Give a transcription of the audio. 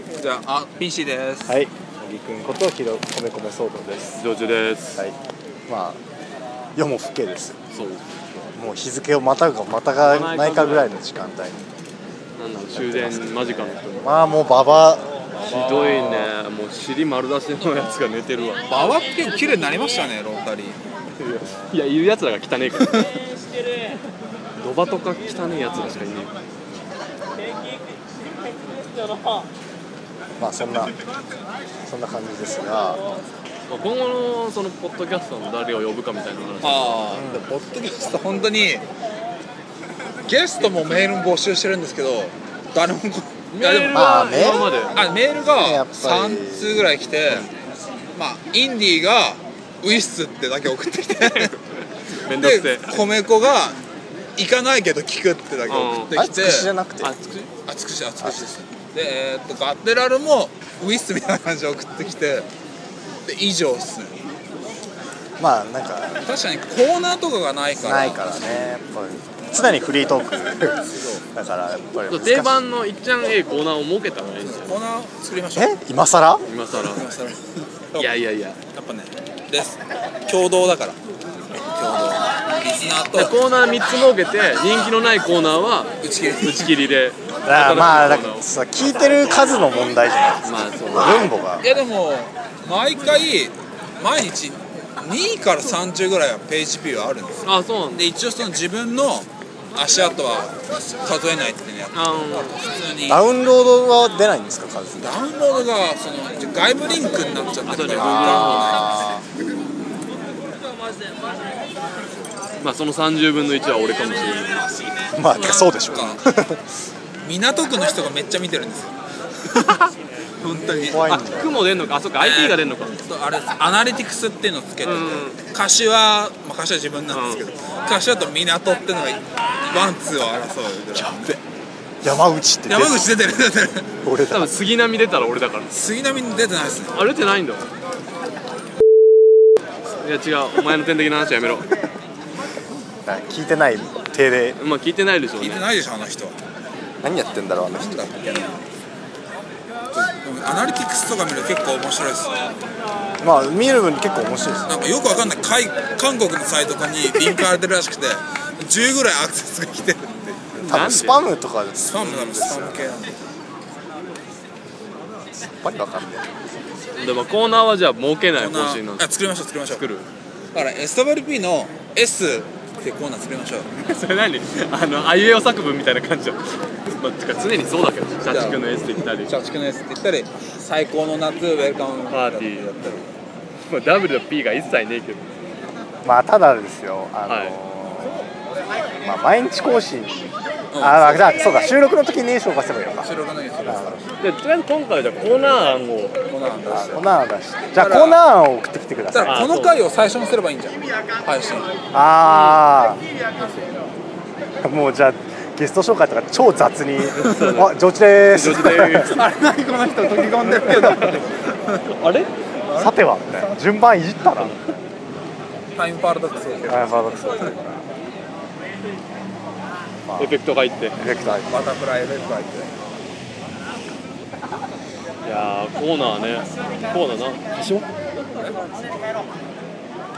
じゃあ、あ、ピンシーです。はい小木君ことひろ米米騒動です上中です、はいまあ夜も更けですよそうもう日付をまたぐかまたがないかぐらいの時間帯になんだろう終電間近の人ひまあもうババどいねもう尻丸出しのやつが寝てるわバワって綺麗になりましたね、ロータリー。いやいるやつらが汚ねえからドバとか汚ねえやつらしかいねまあそんなそんな感じですがえ、まあ、今後のそのポッドキャストの誰を呼ぶかみたいな話ああ、ポッドキャスト本当に。ゲストもメール募集してるんですけど。誰もこ。いや、でも、まあはね今まであ、メールねやっがぱり三通ぐらい来て。まあ、インディーが。ウィッスってだけ送ってきて。面倒くせでえ、米粉が。行かないけど、聞くってだけ送ってあれきつて。くしじゃなくてあつくあつくしあつくしですでえーっとガッテラルもウィスみたいな感じで送ってきてで以上っすねまあなんか確かにコーナーとかがないからないからねやっぱり常にフリートークだからやっぱり難しい定番のいっちゃん A コーナーを設けたらいいんだよコーナー作りましょうえ今さら今更今更やいやいやいやっぱねです共同だから共同リスナーコとーナー3つ設けて人気のないコーナーは打ち切り打ち切りでだからまあだ新しいコーかナーらをさ聞いてる数の問題じゃないですまあそうか分母がいやでも毎回毎日2から30ぐらいはページビューあるんですよあそうなんだで一応その自分の足跡は数えないっていうのやってあの普通にダウンロードは出ないんですか数ダウンロードがその外部リンクになっちゃってるからあまあその30分の1は俺かもしれないーまあてかそうでしょうなん港区の人がめっちゃ見てるんですよ本当 に怖いあんだよ雲出んのかあそっか IT が出んのかそうあれアナリティクスっていうのをつけてて、う柏、まあ、柏自分なんですけど、柏と港っていうのがワンツーを争うぐらい山口って出て山口出てる出てる俺多だ分杉並出たら俺だから杉並に出てないですねあれ出てないんだいや違うお前の点的な話やめろ 聞いてない手でまあ聞いてないでしょう聞いねてないでしょあの人は何やってんだろうあのな人んだっけアナリティクスとか見ると結構面白いですねまあ見る分結構面白いですなんかよくわかんない海韓国のサイトとかにリンク貼れてるらしくて10ぐらいアクセスが来てるって多なん分でスパムとかですスパムなのスパム系なんでやっぱりわかんないでもコーナーはじゃあ設けないコー方ナ針なんーですあ作りましょう作りましょう作る だから SWP の S ってコーナー作りましょうそれ何 あのあゆえお作文みたいな感じだ まあてか常にそうだけど社畜のエースできたり、社畜の S って言ったり最高の夏ウェルカムパーティーだったりまあ、W と P が一切ねえけどまあただですよあのーはいまあ毎日更新うんああだからそうだ収録の時に紹介すればいいのか収録の時にするでとりあえず今回はじゃあコーナー案をコーナーなんだあコーナーを出してじゃあコーナー案を送ってきてくだださかいらこの回を最初にすればいいんじゃん配信ああもうじゃあゲスト紹介とか超雑 に「あ上智です」上智であれ何この人溶け込んでるけどあれさてはみたいな順番いじったなタイムパラドックスだけどあまあそうそうエフェクトが入っていディレクターバタフライエフェクト入ってやーコーナーねコーナーなでしょ